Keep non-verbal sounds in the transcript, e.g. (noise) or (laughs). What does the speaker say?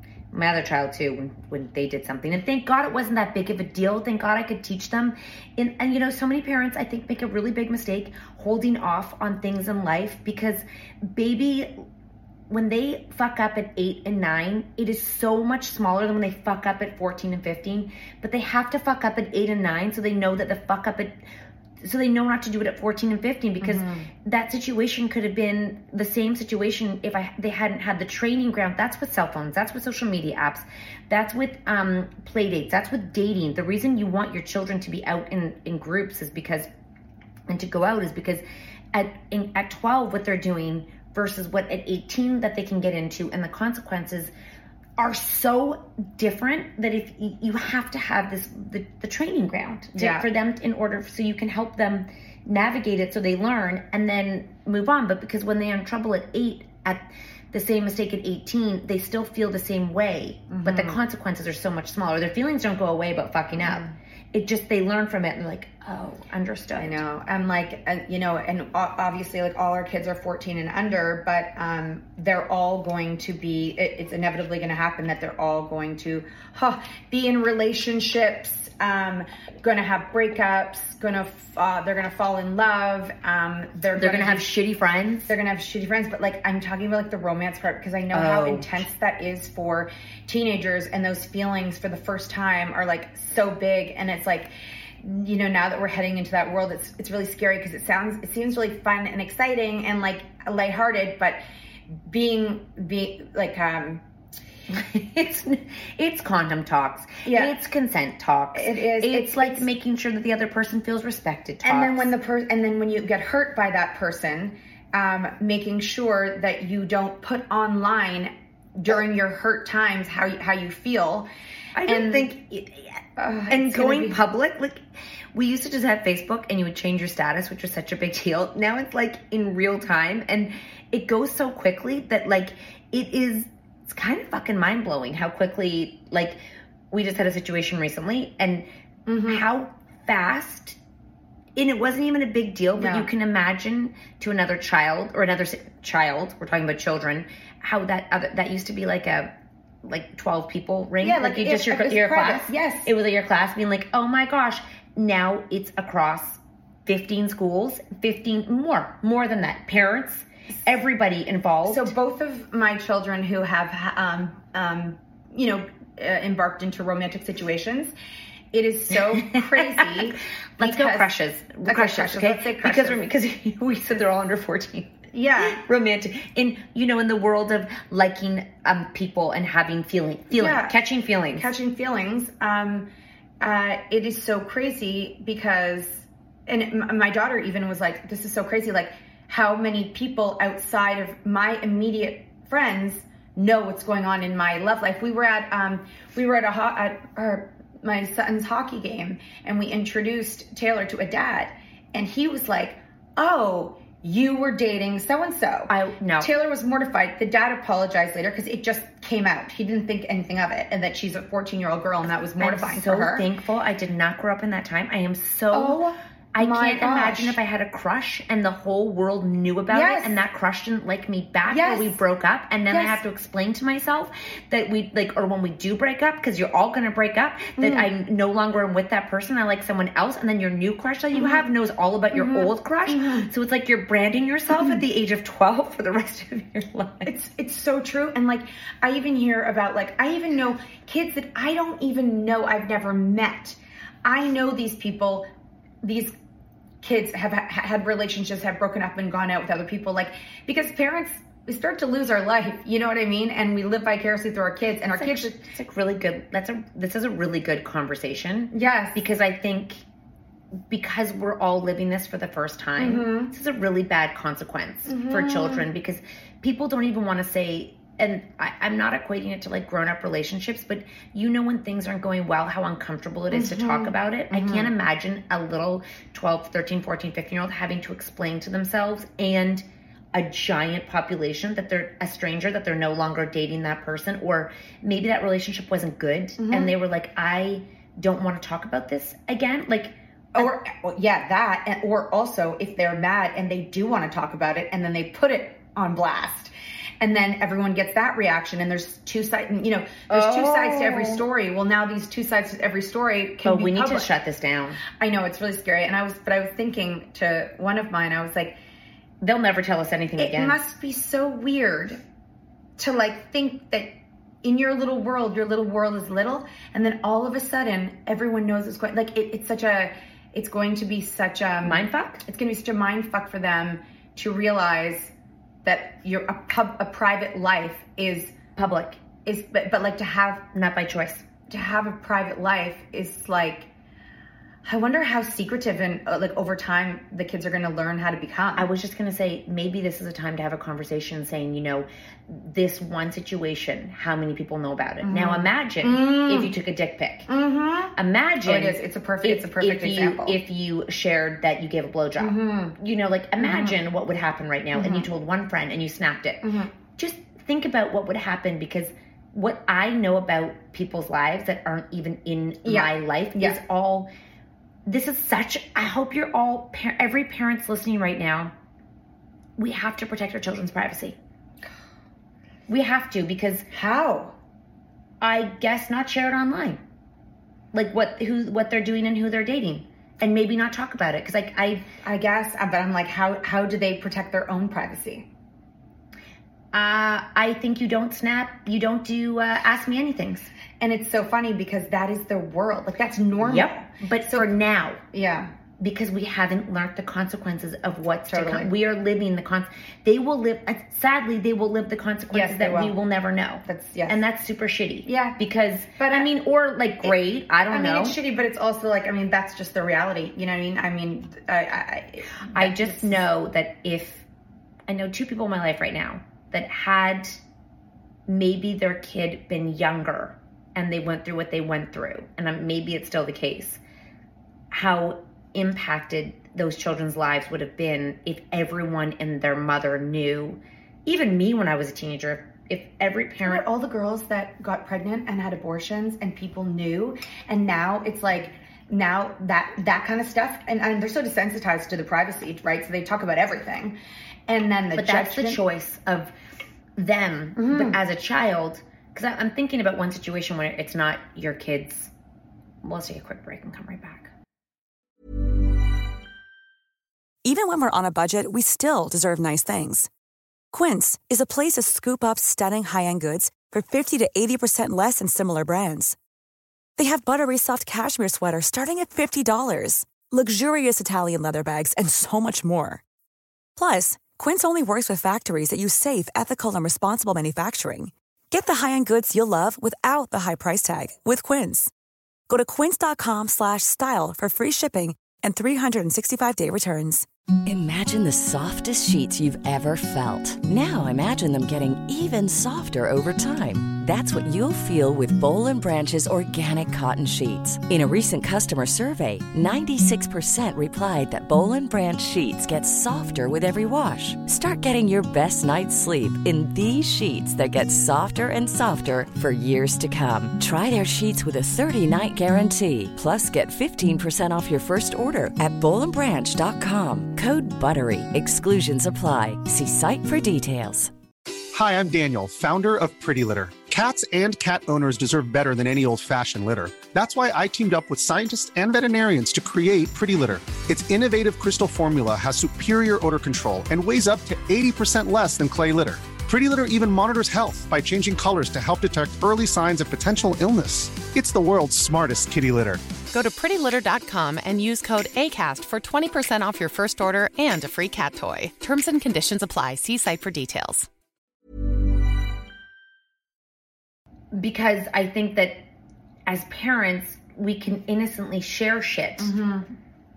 my other child too, when, when they did something, and thank God it wasn't that big of a deal. Thank God I could teach them. And, and you know, so many parents I think make a really big mistake holding off on things in life because baby. When they fuck up at eight and nine, it is so much smaller than when they fuck up at 14 and 15. But they have to fuck up at eight and nine so they know that the fuck up at so they know not to do it at 14 and 15 because Mm-hmm. that situation could have been the same situation if I they hadn't had the training ground. That's with cell phones. That's with social media apps. That's with um, play dates. That's with dating. The reason you want your children to be out in in groups is because and to go out is because at in, at 12 what they're doing versus what at 18 that they can get into and the consequences are so different that if you have to have this the, the training ground to, Yeah. for them in order so you can help them navigate it so they learn and then move on. But because when they're in trouble at 8 at the same mistake at 18 they still feel the same way but the mm-hmm. consequences are so much smaller. Their feelings don't go away about fucking up. Mm-hmm. It just they learn from it and they're like oh understood I know. I'm like, uh, you know, and obviously, like all our kids are 14 and under, but um, they're all going to be. It, it's inevitably going to happen that they're all going to huh, be in relationships, um, going to have breakups, going to uh, they're going to fall in love. Um, they're they're gonna gonna have shitty friends they're gonna have shitty friends, but like I'm talking about like the romance part because I know how Oh. intense that is for teenagers and those feelings for the first time are like so big and it's like you know now that we're heading into that world it's it's really scary because it sounds it seems really fun and exciting and like lighthearted but being being like um (laughs) it's it's condom talks. Yeah. It's consent talks. It is. It's, It's- like it's- making sure that the other person feels respected. Talks. and then when the per and then when you get hurt by that person um, making sure that you don't put online during your hurt times how you, how you feel I don't and- think uh, and gonna be- public like we used to just have Facebook and you would change your status, which was such a big deal. Now it's like in real time and it goes so quickly that like it is it's kind of fucking mind blowing how quickly like we just had a situation recently and Mm-hmm. how fast and it wasn't even a big deal but No. you can imagine to another child or another child we're talking about children how that other that used to be like a like 12 people ring Yeah, like you just your, your private. class Yes. it was your class being like oh my gosh now it's across 15 schools 15 more more than that parents everybody involved So both of my children who have, um, um, you know, uh, embarked into romantic situations, it is so (laughs) crazy. let's go because- crushes Okay, crushes, crushes. okay Let's say because crushes. we're- because (laughs) we said they're all under 14 Yeah. romantic in you know in the world of liking um people and having feeling feeling Yeah. catching feelings catching feelings. Um, uh, it is so crazy because, and m- my daughter even was like, "This is so crazy." Like, how many people outside of my immediate friends know what's going on in my love life? We were at, um, we were at a ho- at our my son's hockey game, and we introduced Taylor to a dad, and he was like, "Oh." You were dating so and so. I- know. Taylor was mortified. The dad apologized later because it just came out. He didn't think anything of it, and that she's a 14 year old girl, and that was mortifying I'm so for her. thankful I did not grow up in that time. I am so. Oh, I my can't gosh. imagine if I had a crush and the whole world knew about Yes. it, and that crush didn't like me back, Yes. or we broke up, and then I have to explain to myself that we like, or when we do break up, because you're all gonna break up, that Mm-hmm. I no longer am with that person. I like someone else, and then your new crush that you Mm-hmm. have knows all about your old crush. So it's like you're branding yourself at the age of 12 for the rest of your (laughs) life. It's it's so true, and like I even hear about like I even know kids that I don't even know I've never met. I know these people, these kids have ha- had relationships, have broken up and gone out with other people, like because parents we start to lose our life, you know what I mean, and we live vicariously through our kids, and our kids. It's it's like really good. That's a this is a really good conversation. Yes. because I think because we're all living this for the first time, Mm-hmm. this is a really bad consequence for children because people don't even want to say. And I, I'm not equating it to like grown up relationships, but you know when things aren't going well, how uncomfortable it is to Mm-hmm. talk about it. I can't imagine a little 12, 13, 14, 15 year old having to explain to themselves and a giant population that they're a stranger that they're no longer dating that person or maybe that relationship wasn't good Mm-hmm. and they were like i don't want to talk about this again like or well, yeah that and, or also if they're mad and they do want to talk about it and then they put it on blast and then everyone gets that reaction and there's two sides you know there's two sides to every Oh. story well now these two sides to every story can but be we need public. to shut this down i know it's really scary and i was but i was thinking to one of mine i was like they'll never tell us anything it again It must be so weird to like think that in your little world your little world is little and then all of a sudden everyone knows it's going like it, it's such a it's going to be such a Mind fuck? It's going to be such a mind fuck for them to realize that your a pub a private life is Public, is but, but like to have not by choice. to have a private life is like I wonder how secretive and uh, like over time the kids are going to learn how to become. I was just going to say maybe this is a time to have a conversation saying, you know, this one situation, how many people know about it. Mm-hmm. Now imagine mm. if you took a dick pic. mm-hmm. Imagine Oh, it is. It's a perfect- If, it's a perfect if example. You, if you shared that you gave a blowjob, mm-hmm. you know, like mm-hmm. imagine what would happen right now, and you told one friend and you snapped it. Just think about what would happen because what I know about people's lives that aren't even in Yeah. my life Yeah. is all. This is such. I hope you're all. Every parent's listening right now. We have to protect our children's privacy. We have to because How? I guess not share it online, like what who what they're doing and who they're dating, and maybe not talk about it because like I I guess, but I'm like, how how do they protect their own privacy? Uh, I think you don't snap, you don't do uh, ask me anything's. And it's so funny because that is the world. Like that's normal. Yep. But for now, Yeah. because we haven't learned the consequences of what's to Totally. come, we are living the con. They will live. uh, Sadly, they will live the consequences Yes, that we will. will never know. That's- yes. and that's super shitty. Yeah. because. But I I- mean, or like great. I don't know. I mean, it's shitty, but it's also like, I mean, that's just the reality. You know what I mean? I mean, I, I, I just know that if I know two people in my life right now that had maybe their kid been younger and they went through what they went through, and um, maybe it's still the case, how impacted those children's lives would have been if everyone and their mother knew. Even me when I was a teenager, if every parent all the girls that got pregnant and had abortions and people knew and now it's like now that that kind of stuff and, and they're so desensitized to the privacy right so they talk about everything and then the but that's the choice of them. Mm-hmm. But as a child, because I'm thinking about one situation where it's not your kids. Well, let's take a quick break and come right back. Even when we're on a budget, we still deserve nice things. Quince is a place to scoop up stunning high-end goods for 50 to 80% less than similar brands. They have buttery soft cashmere sweaters starting at $50, luxurious Italian leather bags, and so much more. Plus, Quince only works with factories that use safe, ethical, and responsible manufacturing. Get the high-end goods you'll love without the high price tag with Quince. Go to quince.com slash style for free shipping and 365-day returns. Imagine the softest sheets you've ever felt. Now imagine them getting even softer over time. That's what you'll feel with Boll and Branch's organic cotton sheets. In a recent customer survey, 96% replied that Boll and Branch sheets get softer with every wash. Start getting your best night's sleep in these sheets that get softer and softer for years to come. Try their sheets with a 30-night guarantee. Plus, get 15% off your first order at bollandbranch.com. Code BUTTERY. Exclusions apply. See site for details. Hi, I'm Daniel, founder of Pretty Litter. Cats and cat owners deserve better than any old fashioned litter. That's why I teamed up with scientists and veterinarians to create Pretty Litter. Its innovative crystal formula has superior odor control and weighs up to 80% less than clay litter. Pretty Litter even monitors health by changing colors to help detect early signs of potential illness. It's the world's smartest kitty litter. Go to prettylitter.com and use code ACAST for 20% off your first order and a free cat toy. Terms and conditions apply. See site for details. Because I think that as parents, we can innocently share shit, mm-hmm.